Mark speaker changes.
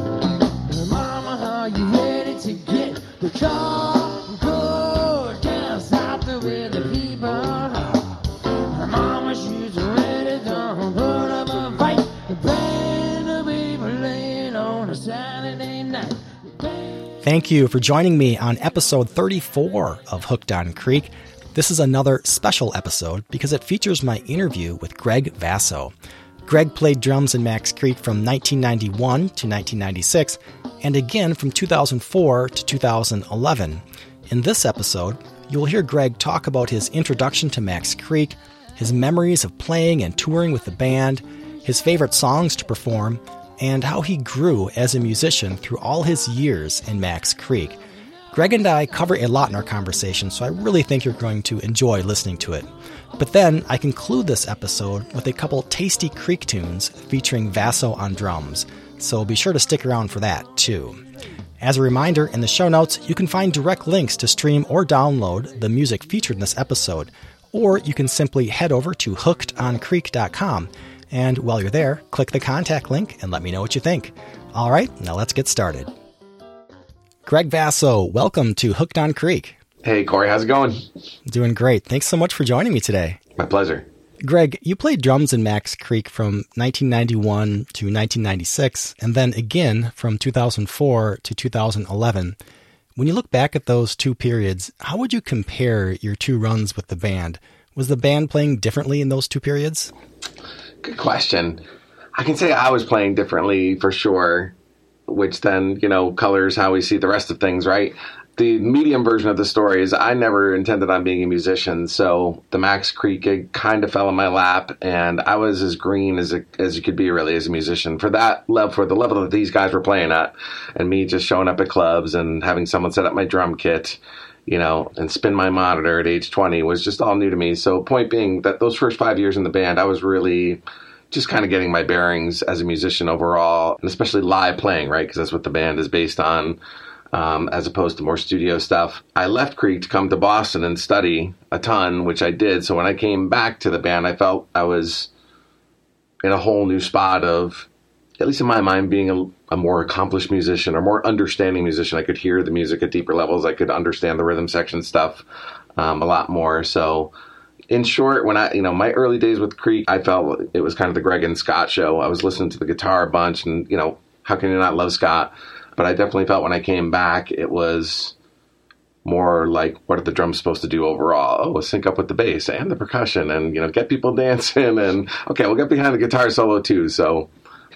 Speaker 1: Mama,
Speaker 2: Thank you for joining me on episode 34 of Hooked on Creek. This is another special episode because it features my interview with Greg Vasso. Greg played drums in Max Creek from 1991 to 1996 and again from 2004 to 2011. In this episode, you'll hear Greg talk about his introduction to Max Creek, his memories of playing and touring with the band, his favorite songs to perform, and how he grew as a musician through all his years in Max Creek. Greg and I cover a lot in our conversation, so I really think you're going to enjoy listening to it. But then I conclude this episode with a couple tasty Creek tunes featuring Vasso on drums, so be sure to stick around for that too. As a reminder, in the show notes, you can find direct links to stream or download the music featured in this episode, or you can simply head over to hookedoncreek.com and while you're there, click the contact link and let me know what you think. All right, now let's get started. Greg Vasso, welcome to Hooked on Creek.
Speaker 3: Hey, Corey, how's it going?
Speaker 2: Doing great. Thanks so much for joining me today.
Speaker 3: My pleasure.
Speaker 2: Greg, you played drums in Max Creek from 1991 to 1996, and then again from 2004 to 2011. When you look back at those two periods, how would you compare your two runs with the band? Was the band playing differently in those two periods?
Speaker 3: Good question. I can say I was playing differently for sure, which then, you know, colors how we see the rest of things, right? The medium version of the story is I never intended on being a musician, so the Max Creek gig kind of fell in my lap, and I was as green as a, as you could be really as a musician for that level, for the level that these guys were playing at, and me just showing up at clubs and having someone set up my drum kit, you know, and spin my monitor at age 20 was just all new to me. So, point being that those first five years in the band, I was really just kind of getting my bearings as a musician overall, and especially live playing, right? Because that's what the band is based on, um, as opposed to more studio stuff. I left Creek to come to Boston and study a ton, which I did. So when I came back to the band, I felt I was in a whole new spot of, at least in my mind, being a, a more accomplished musician or more understanding musician. I could hear the music at deeper levels. I could understand the rhythm section stuff um, a lot more. So in short, when I, you know, my early days with Creek, I felt it was kind of the Greg and Scott show. I was listening to the guitar a bunch, and you know, how can you not love Scott? But I definitely felt when I came back, it was more like what are the drums supposed to do overall? Oh, sync up with the bass and the percussion, and you know, get people dancing, and okay, we'll get behind the guitar solo too. So